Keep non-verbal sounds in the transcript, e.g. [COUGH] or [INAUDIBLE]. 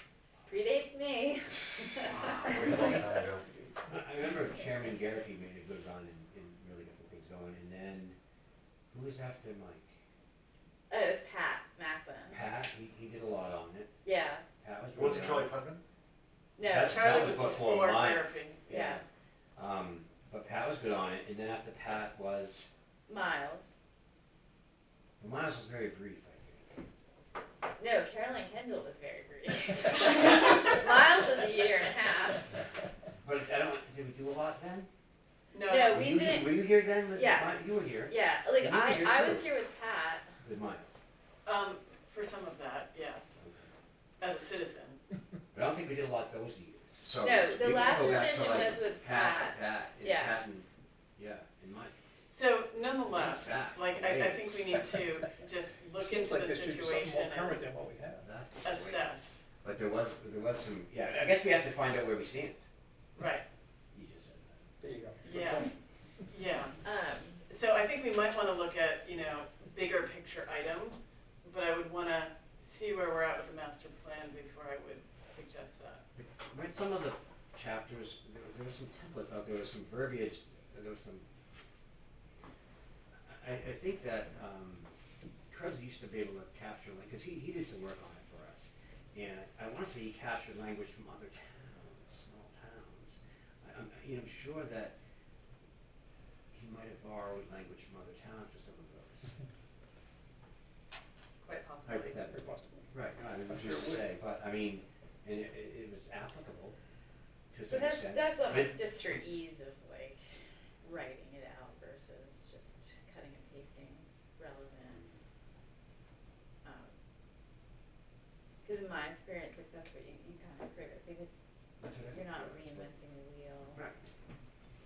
Predates me. Oh, Way long time ago. I I remember Chairman Garrity made a good run and, and really got the things going, and then, who was after Mike? Oh, it was Pat Macklin. Pat, he, he did a lot on it, Yeah. Pat was really Was it Charlie on it. Putnam? No. That's- Charlie that was was before before mine. Murphy. Yeah. Um, but Pat was good on it, and then after Pat was, Miles. Miles was very brief, I think. No, Caroline Kendall was very [LAUGHS] brief. [LAUGHS] Miles was a year and a half. But I don't, did we do a lot then? No. No. Were we you- didn't- Were you here then with Yeah. Mi- You were here Yeah, like You were I, here I too. was here with Pat. with Miles. Um, for some of that, yes, as a citizen. But I don't think we did a lot those years. So No, we the could last go back to, revision like, was with Pat. Pat, Pat, and Yeah. Pat and, yeah, and Mike. So nonetheless, That's bad. like, I, I It think is. we need to just look into the situation Seems like there should be something more and current than what we have. That's the way- assess, But there was there was some yeah. I guess we have to find out where we stand. right, You just said that. There you go. Good yeah, point. yeah. Um, So I think we might wanna look at, you know, bigger picture items, but I would wanna see where we're at with the master plan before I would suggest that. Read some of the chapters. There, there were some templates out there. There was some verbiage. There was some. I, I think that um, Krebs used to be able to capture like because he, he did some work on it for us, and I want to say he captured language from other towns, small towns. I, I'm you know I'm sure that he might have borrowed language from other towns for some of those. Quite possibly. Hypothetically. Very possibly. Right, no, I mean, I'm just to sure it say, but, I mean, and it, it it was applicable to but some that's extent. that's almost But- just for ease of like writing it out versus just cutting and pasting relevant. Because in my experience, like that's what you, you kind of create because That's what I think, you're not yeah. reinventing the wheel. Right.